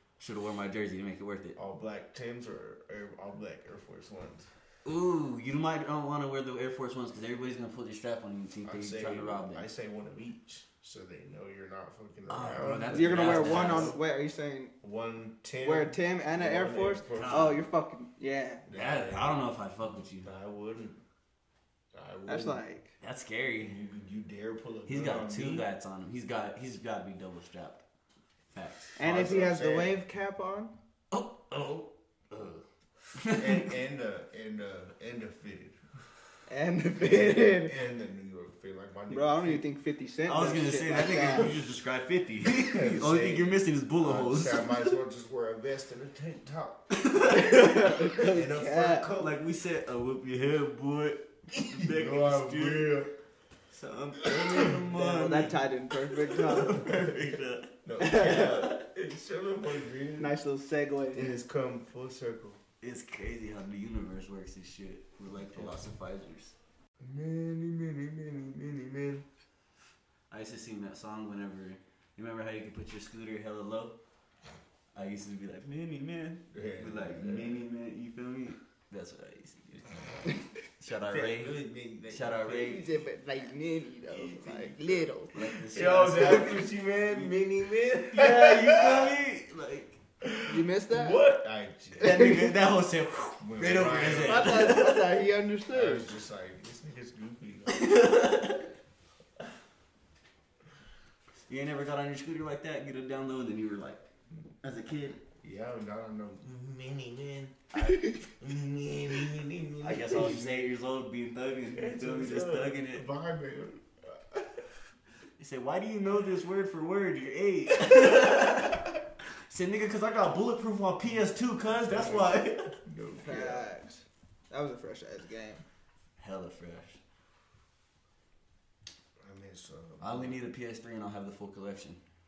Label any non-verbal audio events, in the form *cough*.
Should have worn my jersey to make it worth it. All black Tim's or Air, all black Air Force Ones. Ooh, you might don't want to wear the Air Force ones because everybody's gonna pull your strap on you and think I they're say, trying to rob I them. say one of each, so they know you're not fucking Oh, around. bro, that's- You're gonna wear That's one nice. on. Wait, are you saying one Tim. wear a Tim and an one Air Force? Oh, you're fucking yeah. That, I don't know if I'd fuck with you. I wouldn't. I wouldn't. That's like That's scary. you, you dare pull a He's gun got on two me? bats on him. He's got he's got to be double strapped. Facts. And if That's he what I'm has the saying. wave cap on, Oh oh. Ugh. and and uh, and uh, and a fitted and the fitted. and the New York fit like my nigga. *laughs* Bro, I don't even fit. think 50 Cent. I was does gonna shit say like that nigga. You just described fifty. *laughs* The Only Say- thing you're missing is bullet I holes. said I might as well just wear a vest and a tank top and a fur Yeah. coat. *laughs* Like we said, I whoop your head, boy. *laughs* Back You in know I the studio. will. So I'm *laughs* throwing the Well, money. that tied in perfect. huh? *laughs* Perfect. uh, No, *laughs* yeah. it's seven point green. nice little It segue. has come full circle. It's crazy how the universe works and shit. We're like philosophizers. Many, many, many, many, many. I used to sing that song whenever. You remember how you could put your scooter hella low? I used to be like, Mini Man. Be Yeah. like, Mini Man, you feel me? That's what I used to do. *laughs* Shout out Ray. Shout out Ray. Yeah, but like mini though, like little. Like the shit I Yo, said. that's what you meant, mini man. Yeah, you feel me? Like, You missed that? What? I just, that nigga, that whole shit. Went Right over his right head. I thought, I thought he I was *laughs* understood. just like, this nigga's goofy. *laughs* You ain't never got on your scooter like that, get it down low, and then you were like, as a kid. yeah, now I know. Mini man. *laughs* Mini, mini, mini. I guess I was just eight years old being thugging. You feel me? Just thugging it. Vibe, man. He said, Why do you know this word for word? You're eight. said, Nigga, because I got bulletproof on PS2, cuz. That's why. *laughs* No cap. Facts. That was a fresh ass game. Hella fresh. I mean, so. I only need a PS3 and I'll have the full collection.